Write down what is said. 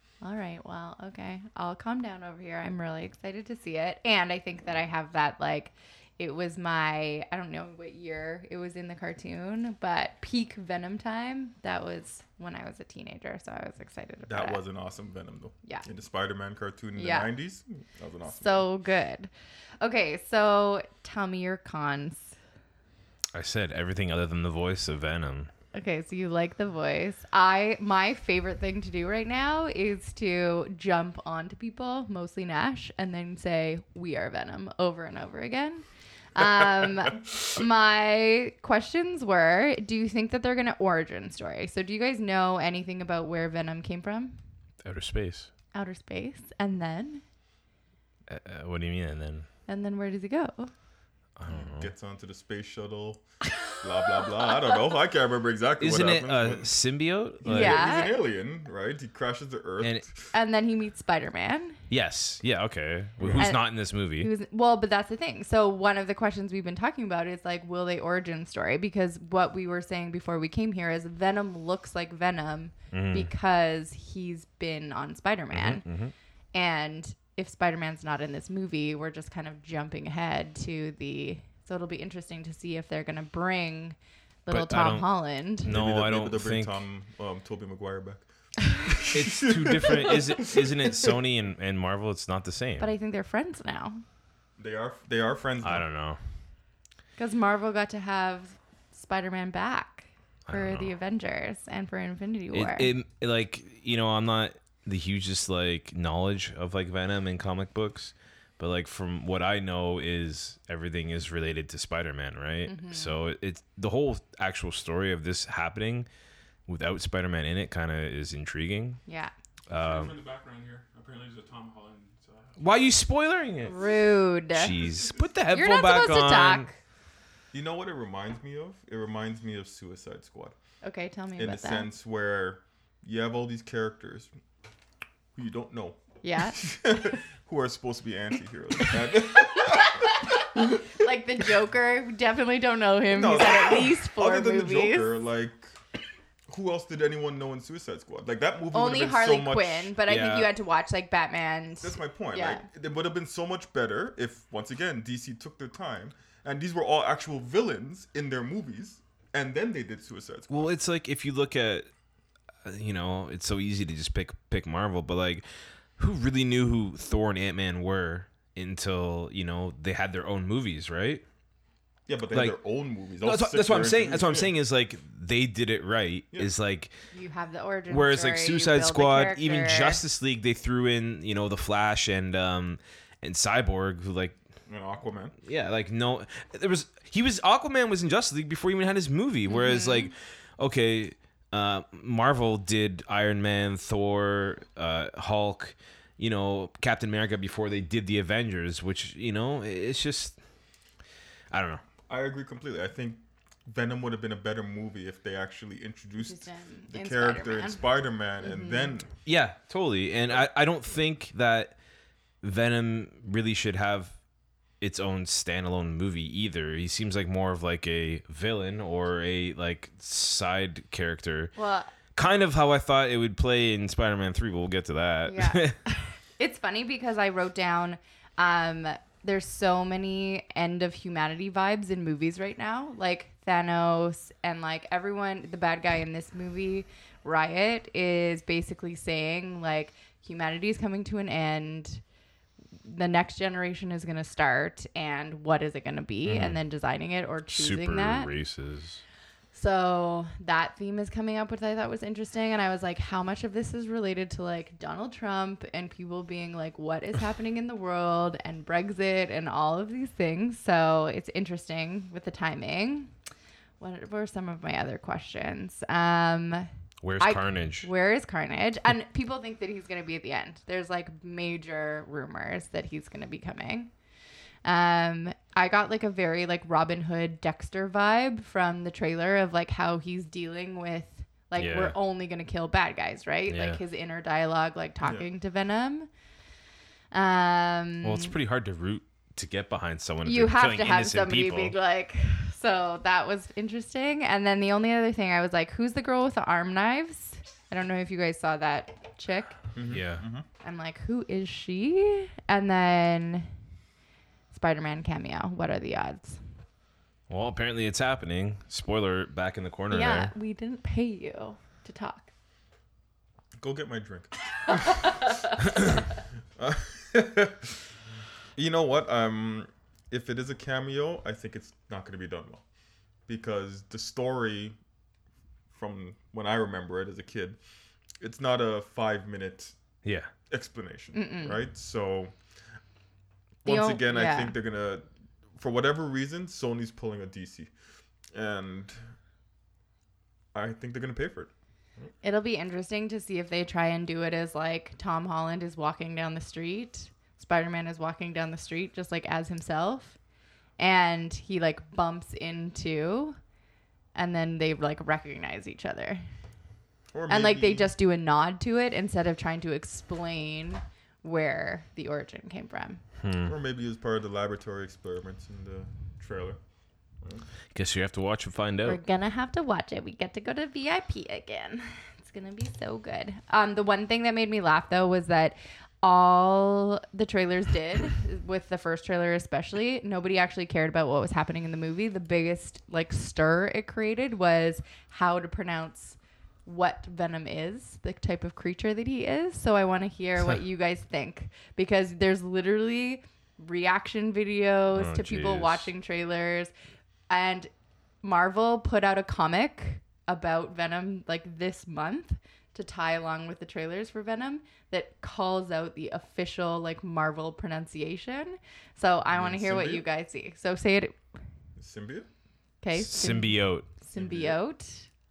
All right, well, okay, I'll calm down over here. I'm really excited to see it, and I think that I have that like. It was my I don't know what year it was in the cartoon, but peak Venom time. That was when I was a teenager, so I was excited about That it. was an awesome Venom though. Yeah. In the Spider-Man cartoon in Yeah. the '90s, that was an awesome. so good. Okay, so tell me your cons. I said everything other than the voice of Venom. Okay, so you like the voice. I my favorite thing to do right now is to jump onto people, mostly Nash, and then say we are Venom over and over again. Um, my questions were: Do you think that they're gonna origin story? So, do you guys know anything about where Venom came from? Outer space. Outer space, and then Uh, uh, what do you mean? And then and then where does he go? Uh-huh. Gets onto the space shuttle, blah blah blah. I don't know. I can't remember exactly isn't what it happened. a but symbiote? Yeah. He's an alien, right? He crashes the Earth. And And then he meets Spider Man. yes. Yeah. Okay. Well, who's And- not in this movie? He was well, but that's the thing. So one of the questions we've been talking about is like, will they origin story? Because what we were saying before we came here is Venom looks like Venom Mm-hmm. because he's been on Spider Man, and if Spider Man's not in this movie, we're just kind of jumping ahead to the. So it'll be interesting to see if they're gonna bring little But I Tom don't- Holland. no, Maybe they'll- I maybe don't they'll bring think Tom, um, Toby Maguire back. it's two different. Is it, isn't it Sony and, and Marvel? It's not the same. But I think they're friends now They are they are friends. I now. don't know. because Marvel got to have Spider Man back. For don't the Avengers and for Infinity War. It, it, it, like you know, I'm not the hugest like knowledge of like Venom and comic books, but like from what I know is everything is related to Spider-Man, right? Mm-hmm. So it, it's the whole actual story of this happening without Spider-Man in it kind of is intriguing. yeah. from the background here. Apparently, there's a Tom Holland. Uh, Why are you spoiling it? Rude. Jeez, put the headphone You're not back supposed on. to talk. You know what it reminds me of? It reminds me of Suicide Squad Okay, tell me in about the that. sense where you have all these characters who you don't know, Yeah, who are supposed to be anti-heroes. And- like the Joker. we Definitely don't know him. No, He's had at least four other than movies. the Joker, like who else did anyone know in Suicide Squad? Like that movie Only would've been Harley so much, Quinn, but I Yeah. think you had to watch like Batman's. That's my point. Yeah. Like it would have been so much better if once again DC took their time and these were all actual villains in their movies, and then they did Suicide Squad. Well, it's like if you look at, uh, you know, it's so easy to just pick pick Marvel, but like, who really knew who Thor and Ant Man were until you know they had their own movies, right? Yeah, but they Like- had their own movies. No, All that's, what, six that's what were I'm saying. That's what I'm introduced. saying is like they did it right. Is like you have the origin. whereas story, like you Suicide build the Squad, even character. Justice League, they threw in you know the Flash and um and Cyborg who like Yeah. And Aquaman. Yeah, like no, there was he was Aquaman was in Justice League before he even had his movie. Whereas like, okay, uh, Marvel did Iron Man, Thor, uh, Hulk, you know, Captain America before they did the Avengers, which you know, i- it's just I don't know. I agree completely. I think Venom would have been a better movie if they actually introduced him the in Mm-hmm. character in Spider-Man and then Yeah, totally. And I, I don't think that Venom really should have its own standalone movie either. He seems like more of like a villain or a like side character. Well, kind of how I thought it would play in Spider-Man Three, but we'll get to that. Yeah. It's funny because I wrote down um there's so many end of humanity vibes in movies right now. Like Thanos and like everyone the bad guy in this movie, Riot, is basically saying like humanity is coming to an end. the next generation is going to start and what is it going to be and then designing it or choosing super that races. so that theme is coming up, which I thought was interesting. And I was like, how much of this is related to like Donald Trump and people being like, what is happening in the world and Brexit and all of these things? So it's interesting with the timing. What were some of my other questions? Um, Where's I- Carnage? where is Carnage? And people think that he's going to be at the end. There's like major rumors that he's going to be coming. Um, I got like a very like Robin Hood Dexter vibe from the trailer of like how he's dealing with like Yeah. we're only going to kill bad guys, right? Yeah. Like his inner dialogue, like talking to Venom. Um, well, it's pretty hard to root to get behind someone. If you they're have killing to have innocent somebody be people. like so that was interesting and then the only other thing i was like who's the girl with the arm knives i don't know if you guys saw that chick Yeah. i'm like who is she and then spider-man cameo what are the odds Well, apparently it's happening. Spoiler back in the corner yeah there. we didn't pay you to talk Go get my drink. Uh, you know what? Um, if it is a cameo, I think it's not going to be done well because the story, from when I remember it as a kid, it's not a five-minute Yeah. explanation, right? So The once ol- again, I yeah. think they're gonna, for whatever reason, Sony's pulling a DC, and I think they're gonna pay for it. It'll be interesting to see if they try and do it as like Tom Holland is walking down the street, Spider Man is walking down the street just like as himself, and he like bumps into, and then they like recognize each other, Or and like they maybe- just do a nod to it instead of trying to explain where the origin came from. or maybe it was part of the laboratory experiments in the trailer. Guess you have to watch and find We're out. gonna have to watch it. We get to go to VIP again. It's gonna be so good. Um, the one thing that made me laugh though was that all the trailers did, with the first trailer especially, nobody actually cared about what was happening in the movie. The biggest like stir it created was how to pronounce what Venom is, the type of creature that he is. So I want to hear what you guys think because there's literally reaction videos Oh, to people jeez. watching trailers and Marvel put out a comic about Venom like this month to tie along with the trailers for Venom that calls out the official like Marvel pronunciation. So I want to hear what symbiote? you guys see. So say it Symbiote? okay. Sym- Symbiote. symbiote.